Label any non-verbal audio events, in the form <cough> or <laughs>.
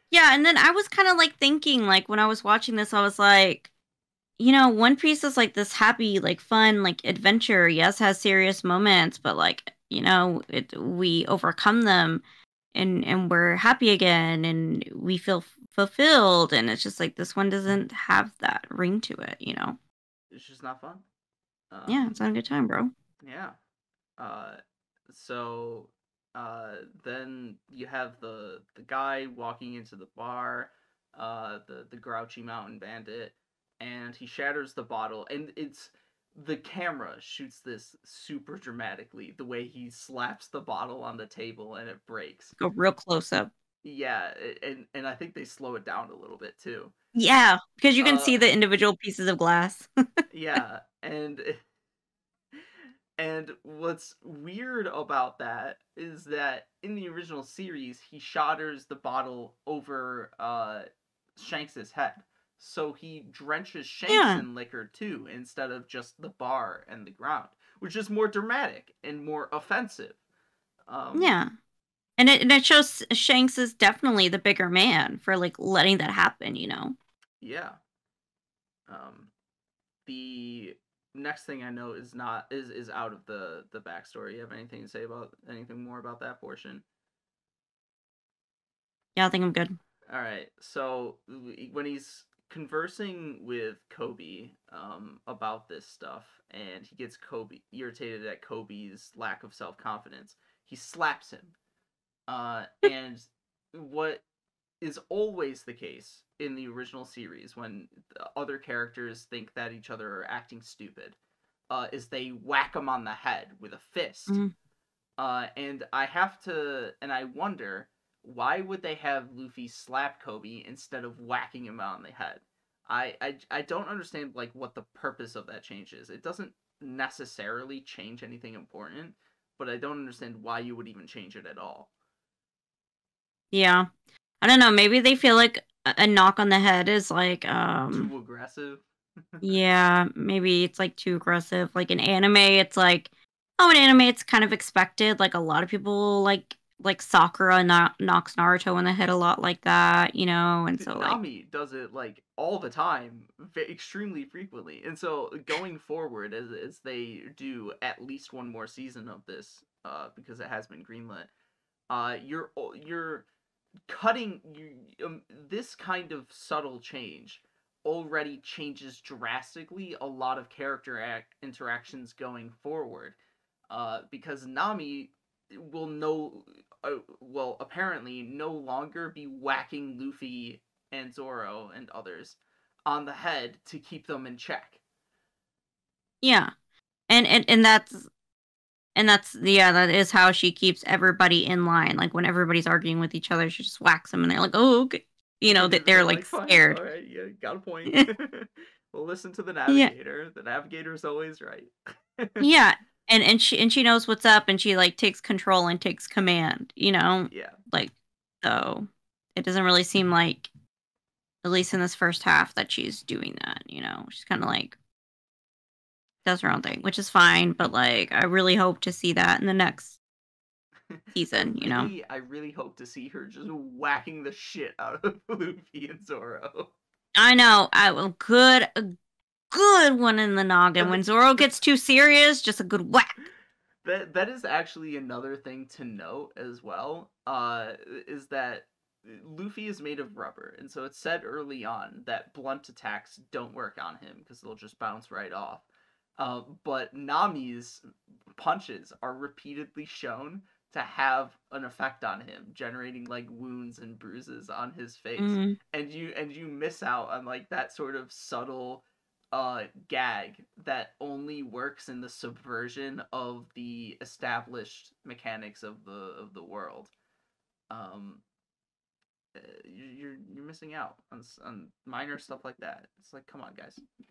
Yeah, and then I was kind of like thinking, like when I was watching this, I was like, you know, One Piece is like this happy, like fun, like adventure. Yes, has serious moments, but like you know, it, we overcome them, and and we're happy again, and we feel f- fulfilled. And it's just like this one doesn't have that ring to it, you know. It's just not fun. Um, Yeah, it's not a good time, bro. Yeah. Uh, so uh, then you have the the guy walking into the bar, uh, the the grouchy mountain bandit, and he shatters the bottle, and it's the camera shoots this super dramatically. The way he slaps the bottle on the table and it breaks. Go real close up. Yeah, and and I think they slow it down a little bit too. Yeah, because you can see Uh, the individual pieces of glass. <laughs> yeah and and what's weird about that is that in the original series he shatters the bottle over uh shanks's head so he drenches shanks Yeah. in liquor too instead of just the bar and the ground which is more dramatic and more offensive um Yeah. And it, and it shows Shanks is definitely the bigger man for like letting that happen, you know. Yeah. Um, the next thing I know is not is is out of the the backstory. You have anything to say about anything more about that portion? Yeah, I think I'm good. All right. So when he's conversing with Koby um about this stuff and he gets Koby irritated at Koby's lack of self-confidence, he slaps him. Uh <laughs> and what is always the case in the original series when the other characters think that each other are acting stupid uh, is they whack him on the head with a fist. Mhm. Uh, and I have to, and I wonder why would they have Luffy slap Koby instead of whacking him on the head? I, I I don't understand like what the purpose of that change is. It doesn't necessarily change anything important, but I don't understand why you would even change it at all. Yeah. I don't know, maybe they feel like a, knock on the head is like um Too aggressive. <laughs> yeah, maybe it's like too aggressive. Like in anime it's like oh in anime it's kind of expected. Like a lot of people like like Sakura no- knocks Naruto in the head a lot like that, you know, and so like Nami does it like all the time, extremely frequently. And so going forward, as as they do at least one more season of this, uh, because it has been greenlit, uh, you're you're cutting you um, this kind of subtle change already changes drastically a lot of character ac- interactions going forward uh, because Nami will no uh, well apparently no longer be whacking Luffy and Zoro and others on the head to keep them in check. Yeah. And and and that's and that's yeah, that is how she keeps everybody in line. Like when everybody's arguing with each other, she just whacks them and they're like, "Oh, okay." You know, that they're like "Fine, scared. All right, yeah, got a point. <laughs> <laughs> we'll listen to the navigator. The navigator's always right. <laughs> yeah. And and she and she knows what's up and she like takes control and takes command, you know? yeah. Like so it doesn't really seem mm-hmm. like at least in this first half that she's doing that, you know. She's kind of like does her own thing, which is fine, but like I really hope to see that in the next <laughs> season, you know. I really hope to see her just whacking the shit out of <laughs> Luffy and Zoro. I know. I will good good one in the noggin. When Zoro gets too serious, just a good whack. That that is actually another thing to note as well. Uh, is that Luffy is made of rubber, and so it's said early on that blunt attacks don't work on him because they'll just bounce right off. Uh, but Nami's punches are repeatedly shown to have an effect on him, generating like wounds and bruises on his face. Mhm. And you and you miss out on like that sort of subtle uh gag that only works in the subversion of the established mechanics of the of the world. Um uh, you- you're you're missing out on on minor stuff like that. It's like, come on, guys.